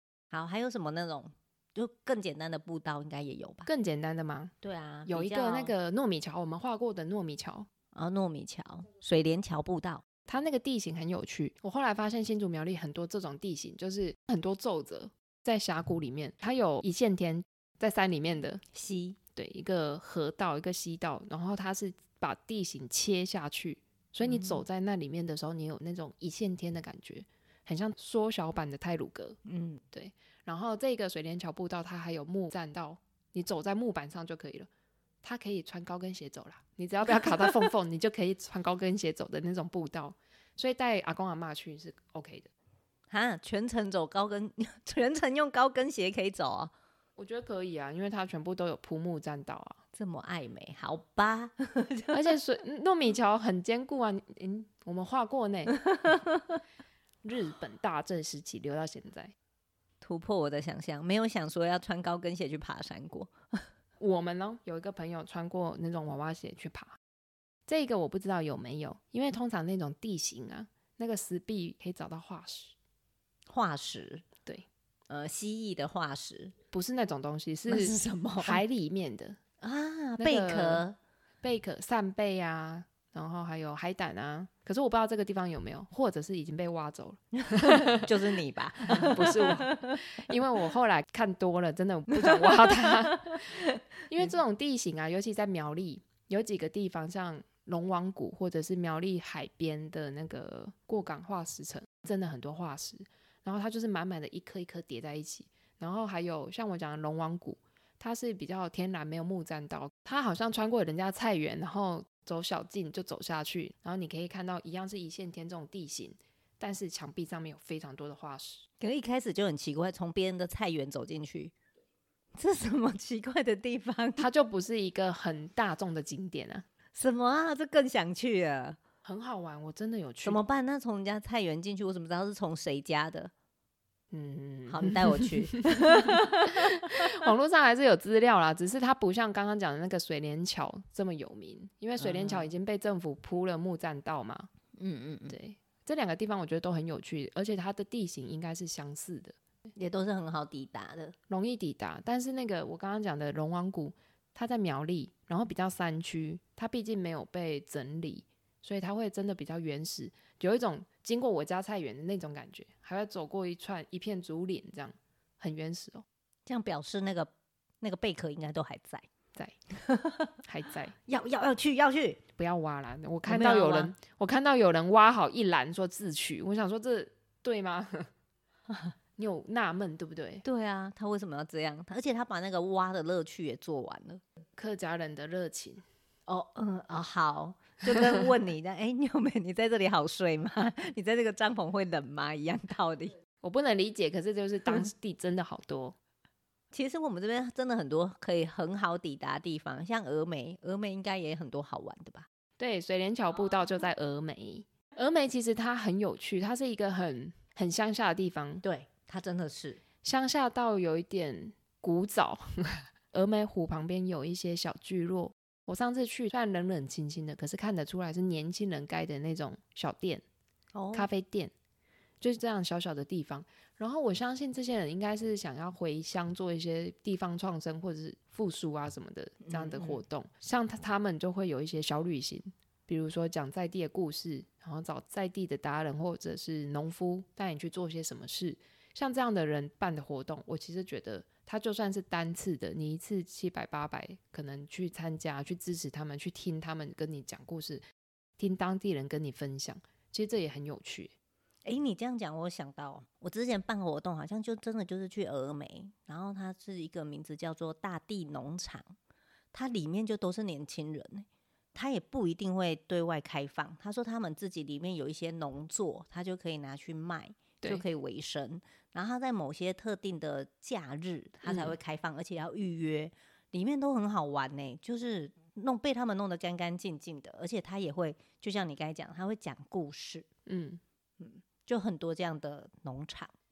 好，还有什么那种就更简单的步道应该也有吧？更简单的吗？对啊，有比一个那较个糯米桥，我们画过的糯米桥，啊糯米桥、水帘桥步道，它那个地形很有趣。我后来发现新竹苗栗很多这种地形，就是很多皱褶在峡谷里面，它有一线天在山里面的，溪对，一个河道，一个溪道，然后它是把地形切下去，所以你嗯走在那里面的时候，你有那种一线天的感觉，很像缩小版的泰鲁格。嗯，然后这个水帘桥步道它还有木栈道，你走在木板上就可以了。它可以穿高跟鞋走啦，你只要不要卡到缝缝，你就可以穿高跟鞋走的那种步道。所以带阿公阿妈去是 OK 的，哈，全程走高跟， 全程用高跟鞋可以走啊、我觉得可以啊，因为它全部都有铺木栈道啊，这么爱美，好吧？ 而且水嗯糯米桥很坚固啊。你嗯，我们画过 呢。日本大正时期留到现在，突破我的想象，没有想说要穿高跟鞋去爬山过。我们呢有一个朋友穿过那种娃娃鞋去爬，这个我不知道有没有，因嗯为通常那种地形啊，那个石壁可以找到化石，化石，对，呃，蜥蜴的化石不是那种东西，那是是什么？海里面的啊，个贝壳贝壳、扇贝啊，然后还有海胆啊。可是我不知道这个地方有没有，或者是已经被挖走了， 就是你吧？啊不是我，因为我后来看多了，真的不想挖它，因为这种地形啊，尤其在苗栗，有几个地方像龙王谷或者是苗栗海边的那个过港化石层，真的很多化石，然后它就是满满的一颗一颗叠在一起，然后还有像我讲的龙王谷，它是比较天然没有木栈道，它好像穿过人家菜园，然后走小径就走下去，然后你可以看到一样是一线天这种地形，但是墙壁上面有非常多的化石。可能一开始就很奇怪，从别人的菜园走进去，这什么奇怪的地方？它就不是一个很大众的景点啊，什么啊？这更想去了，很好玩，我真的有去。怎么？办？那从人家菜园进去，我怎么知道是从谁家的？嗯，好，你带我 去。网络上还是有资料啦，只是它不像刚刚讲的那个水帘桥这么有名，因为水帘桥已经被政府铺了木栈道嘛。嗯嗯嗯，对，这两个地方我觉得都很有趣，而且它的地形应该是相似的，也都是很好抵达的。容易抵达。但是那个我刚刚讲的龙王谷，它在苗栗，然后比较山区，它毕竟没有被整理，所以它会真的比较原始，有一种经过我家菜园的那种感觉，还会走过一串一片竹林，这样很原始哦，这样表示那个那个贝壳应该都还在。还在。要要要去要去，不要挖啦！我我看没有到要有挖人，我看到有人挖好一栏说自取，我想说这对吗？ 你有纳闷对不对？对啊，他为什么要这样？而且他把那个挖的乐趣也做完了。客家人的热情，哦，嗯，哦，好，就跟问你一样， 哎、你有没有你在这里好睡吗？ 你在这个帐篷会冷吗？一样道理。我不能理解，可是就是当地真的好多，其实我们这边真的很多可以很好抵达的地方，像峨眉，峨眉应该也很多好玩的吧？对，水帘桥步道就在峨眉。峨眉其实它很有趣，它是一个很很乡下的地方，对，它真的是乡下到有一点古早。峨眉湖旁边有一些小聚落，我上次去虽然冷冷清清的，可是看得出来是年轻人盖的那种小店、哦咖啡店。就是这样小小的地方。然后我相信这些人应该是想要回乡做一些地方创生或者是复苏啊什么的嗯这样的活动，像他他们就会有一些小旅行，比如说讲在地的故事，然后找在地的达人或者是农夫带你去做些什么事。像这样的人办的活动，我其实觉得他就算是单次的，你一次七百八百，可能去参加、去支持他们、去听他们跟你讲故事，听当地人跟你分享，其实这也很有趣。哎、你这样讲，我想到哦我之前办活动，好像就真的就是去峨眉，然后它是一个名字叫做大地农场，它里面就都是年轻人欸、他也不一定会对外开放。他说他们自己里面有一些农作，他就可以拿去卖，就对可以维生。然后他在某些特定的假日，他才嗯会开放，而且要预约。里面都很好玩呢、就是弄被他们弄得干干净净的，而且他也会，就像你刚才讲，他会讲故事。嗯，就很多这样的农场。